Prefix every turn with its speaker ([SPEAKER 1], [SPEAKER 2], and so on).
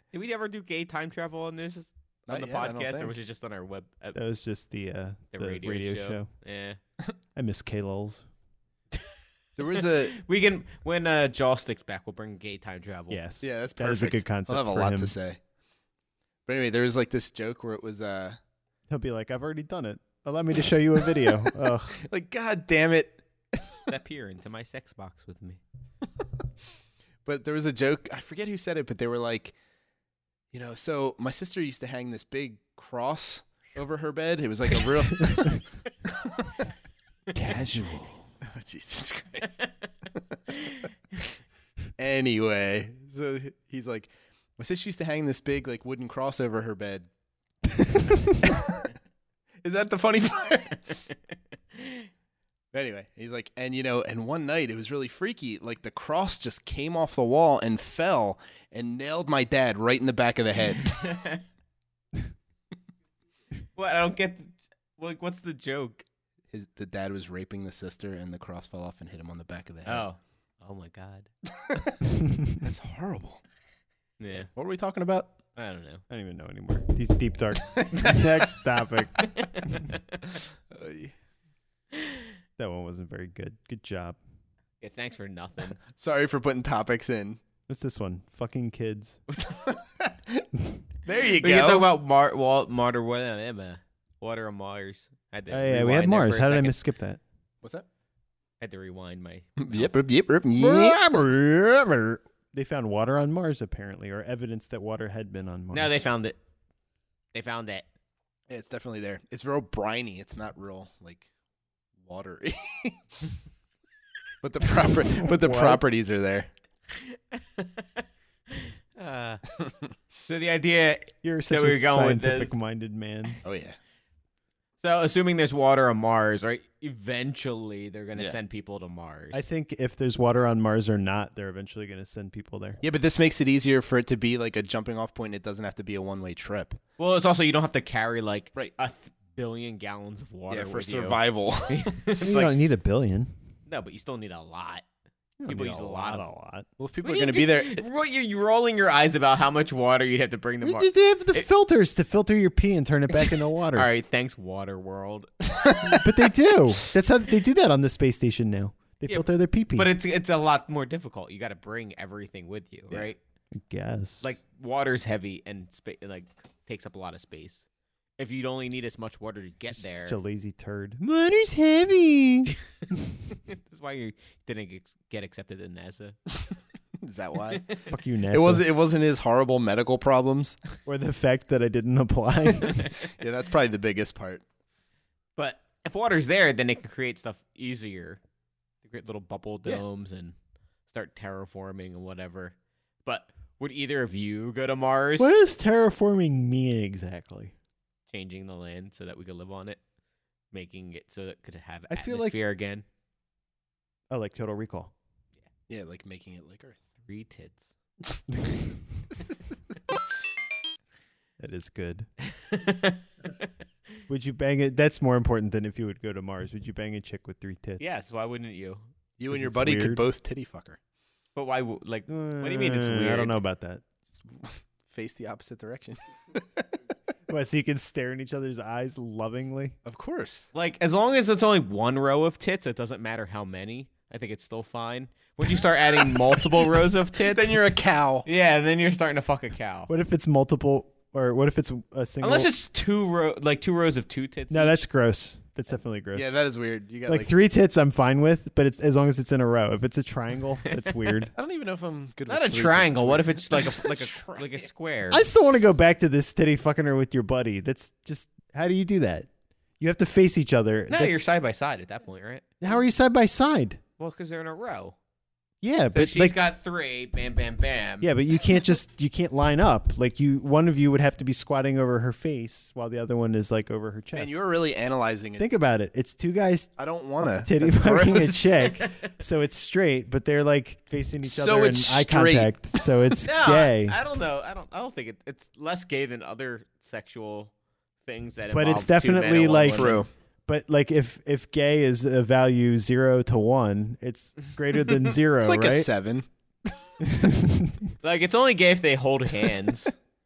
[SPEAKER 1] we ever do gay time travel on this on
[SPEAKER 2] Not
[SPEAKER 1] the
[SPEAKER 2] yet, I don't
[SPEAKER 1] podcast, or
[SPEAKER 2] think.
[SPEAKER 1] was it just on our web? Uh,
[SPEAKER 3] That was just the uh,
[SPEAKER 1] the, radio, show. Yeah,
[SPEAKER 3] I miss K. Lowell's.
[SPEAKER 2] There was a
[SPEAKER 1] we can when uh, Jaw sticks back, we'll bring gay time travel.
[SPEAKER 3] Yes.
[SPEAKER 2] Yeah, that's
[SPEAKER 3] That is a good
[SPEAKER 2] perfect.
[SPEAKER 3] concept
[SPEAKER 2] I'll have a
[SPEAKER 3] for
[SPEAKER 2] lot
[SPEAKER 3] him.
[SPEAKER 2] to say. But anyway, there was like this joke where it was uh
[SPEAKER 3] He'll be like, I've already done it. Allow me to show you a video. Ugh.
[SPEAKER 2] like god damn it.
[SPEAKER 1] step here into my sex box with me.
[SPEAKER 2] But there was a joke, I forget who said it, but they were like you know, so my sister used to hang this big cross over her bed. It was like a real casual. Oh, Jesus Christ. anyway, so he's like my sister used to hang this big like wooden cross over her bed. Is that the funny part? Anyway, he's like, and you know, and one night it was really freaky. Like the cross just came off the wall and fell and nailed my dad right in the back of the head.
[SPEAKER 1] What I don't get, like, what's the joke?
[SPEAKER 2] His the dad was raping the sister, and the cross fell off and hit him on the back of the head.
[SPEAKER 1] Oh, oh my god.
[SPEAKER 2] that's horrible.
[SPEAKER 1] Yeah,
[SPEAKER 2] What were we talking about?
[SPEAKER 1] I don't know.
[SPEAKER 3] I don't even know anymore. These deep dark. Next topic. That one wasn't very good. Good job.
[SPEAKER 1] Yeah, thanks for nothing.
[SPEAKER 2] Sorry for putting topics in.
[SPEAKER 3] What's this one? Fucking kids.
[SPEAKER 2] There you
[SPEAKER 1] we can talk
[SPEAKER 2] go.
[SPEAKER 1] about Mar- Walt Martyr uh, Water on Mars. I had to
[SPEAKER 3] Oh, yeah, we
[SPEAKER 1] rewind
[SPEAKER 3] had
[SPEAKER 1] there
[SPEAKER 3] Mars.
[SPEAKER 1] for a
[SPEAKER 3] How did I
[SPEAKER 1] second.
[SPEAKER 3] miss skip that?
[SPEAKER 2] What's that?
[SPEAKER 1] had to rewind my.
[SPEAKER 2] Yep, yep, yep, yep, yep.
[SPEAKER 3] They found water on Mars, apparently, or evidence that water had been on Mars.
[SPEAKER 1] No, they found it. They found it.
[SPEAKER 2] Yeah, it's definitely there. It's real briny. It's not real like watery. but the proper but the
[SPEAKER 3] What?
[SPEAKER 2] properties are there.
[SPEAKER 1] Uh, so the idea.
[SPEAKER 3] You're such
[SPEAKER 1] we
[SPEAKER 3] a
[SPEAKER 1] were going with this.
[SPEAKER 3] scientific-minded man.
[SPEAKER 2] Oh yeah.
[SPEAKER 1] So assuming there's water on Mars, right? Eventually, they're gonna
[SPEAKER 2] Yeah.
[SPEAKER 1] send people to Mars.
[SPEAKER 3] I think if there's water on Mars or not, they're eventually going to send people there.
[SPEAKER 2] Yeah, but this makes it easier for it to be like a jumping off point. It doesn't have to be a one way trip.
[SPEAKER 1] well, it's also you don't have to carry like
[SPEAKER 2] Right.
[SPEAKER 1] a th- billion gallons of water
[SPEAKER 2] yeah, for
[SPEAKER 1] with you.
[SPEAKER 2] survival.
[SPEAKER 1] it's
[SPEAKER 3] you
[SPEAKER 1] like
[SPEAKER 3] don't need a billion.
[SPEAKER 1] no, but you still need a lot.
[SPEAKER 3] You don't
[SPEAKER 1] People
[SPEAKER 3] need
[SPEAKER 1] use a lot
[SPEAKER 3] a
[SPEAKER 1] of-
[SPEAKER 3] lot.
[SPEAKER 2] well, if people are going to be there,
[SPEAKER 1] What you're, you're rolling your eyes about how much water you'd have to bring to Mars.
[SPEAKER 3] They have the
[SPEAKER 1] It-
[SPEAKER 3] filters to filter your pee and turn it back into water.
[SPEAKER 1] All right, thanks, Water World.
[SPEAKER 3] But they do. That's how they do that on the space station now. They
[SPEAKER 1] Yeah,
[SPEAKER 3] filter their pee pee.
[SPEAKER 1] But it's it's a lot more difficult. You got to bring everything with you, right?
[SPEAKER 3] I guess.
[SPEAKER 1] Like water's heavy and spa- like takes up a lot of space. If you'd only need as much water to get there,
[SPEAKER 3] Such a lazy turd. Water's heavy.
[SPEAKER 1] that's why you didn't ex- get accepted in NASA.
[SPEAKER 2] is that why?
[SPEAKER 3] Fuck you, NASA.
[SPEAKER 2] It wasn't. It wasn't his horrible medical problems.
[SPEAKER 3] or the fact that I didn't apply.
[SPEAKER 2] Yeah, that's probably the biggest part.
[SPEAKER 1] But if water's there, then it can create stuff easier. They create little bubble domes and start terraforming and whatever. But would either of you go to Mars,
[SPEAKER 3] what does terraforming mean exactly?
[SPEAKER 1] changing the land so that we could live on it, making it so that it could have
[SPEAKER 3] I
[SPEAKER 1] atmosphere
[SPEAKER 3] feel like-
[SPEAKER 1] again?
[SPEAKER 3] Oh, like Total Recall.
[SPEAKER 2] Yeah, like making it like Earth.
[SPEAKER 1] Three tits.
[SPEAKER 3] That is good.
[SPEAKER 1] yes,
[SPEAKER 3] Would you bang it? That's more important than if you would go to Mars. Would you bang a chick with three tits?
[SPEAKER 1] why wouldn't you?
[SPEAKER 2] You
[SPEAKER 3] Is
[SPEAKER 2] and your
[SPEAKER 3] it
[SPEAKER 2] buddy
[SPEAKER 3] weird?
[SPEAKER 2] could both titty fucker.
[SPEAKER 1] But why? wou- Like, mm,
[SPEAKER 3] Uh,
[SPEAKER 1] do you mean it's
[SPEAKER 3] I
[SPEAKER 1] weird?
[SPEAKER 3] don't know about that.
[SPEAKER 2] Just face the opposite direction.
[SPEAKER 3] What, so you can stare in each other's eyes lovingly?
[SPEAKER 2] Of course.
[SPEAKER 1] like as long as it's only one row of tits, it doesn't matter how many. I think it's still fine. Once you start adding multiple rows of tits,
[SPEAKER 2] Then you're a cow.
[SPEAKER 1] yeah, then you're starting to fuck a cow.
[SPEAKER 3] What if it's multiple, or what if it's a single?
[SPEAKER 1] Unless it's two row, like two rows of two tits.
[SPEAKER 3] no, that's gross. That's definitely gross.
[SPEAKER 2] Yeah, that is weird. You got
[SPEAKER 3] like,
[SPEAKER 2] like,
[SPEAKER 3] three tits, I'm fine with, but it's as long as it's in a row. If it's a triangle, it's weird.
[SPEAKER 2] I don't even know if I'm good.
[SPEAKER 1] not a
[SPEAKER 2] with three
[SPEAKER 1] triangle.
[SPEAKER 2] tits.
[SPEAKER 1] What if it's like a like a like a square?
[SPEAKER 3] I still want to go back to this titty fucking her with your buddy. That's just how do you do that? You have to face each other.
[SPEAKER 1] no,
[SPEAKER 3] That's-
[SPEAKER 1] you're side by side at that point, right?
[SPEAKER 3] how are you side by side?
[SPEAKER 1] Well, because they're in a row.
[SPEAKER 3] Yeah,
[SPEAKER 1] So
[SPEAKER 3] but
[SPEAKER 1] she's
[SPEAKER 3] like
[SPEAKER 1] got three. Bam, bam, bam.
[SPEAKER 3] yeah, but you can't just you can't line up. Like you, one of you would have to be squatting over her face while the other one is like over her chest.
[SPEAKER 2] Man, you're really analyzing it.
[SPEAKER 3] Think about it. It's two guys
[SPEAKER 2] I don't want to.
[SPEAKER 3] titty fucking a chick, so it's straight, but they're like facing each
[SPEAKER 2] So
[SPEAKER 3] other in
[SPEAKER 2] it's
[SPEAKER 3] eye
[SPEAKER 2] straight.
[SPEAKER 3] contact, so it's
[SPEAKER 1] No, I-
[SPEAKER 3] gay.
[SPEAKER 1] I, don't know. I don't. I don't think it, it's less gay than other sexual things that.
[SPEAKER 3] But it's
[SPEAKER 1] involve two men and
[SPEAKER 3] definitely
[SPEAKER 1] one
[SPEAKER 3] like-
[SPEAKER 1] woman.
[SPEAKER 2] True.
[SPEAKER 3] But like if if gay is a value zero to one, it's greater than zero,
[SPEAKER 2] It's like a
[SPEAKER 3] right?
[SPEAKER 2] seven.
[SPEAKER 1] Like it's only gay if they hold hands.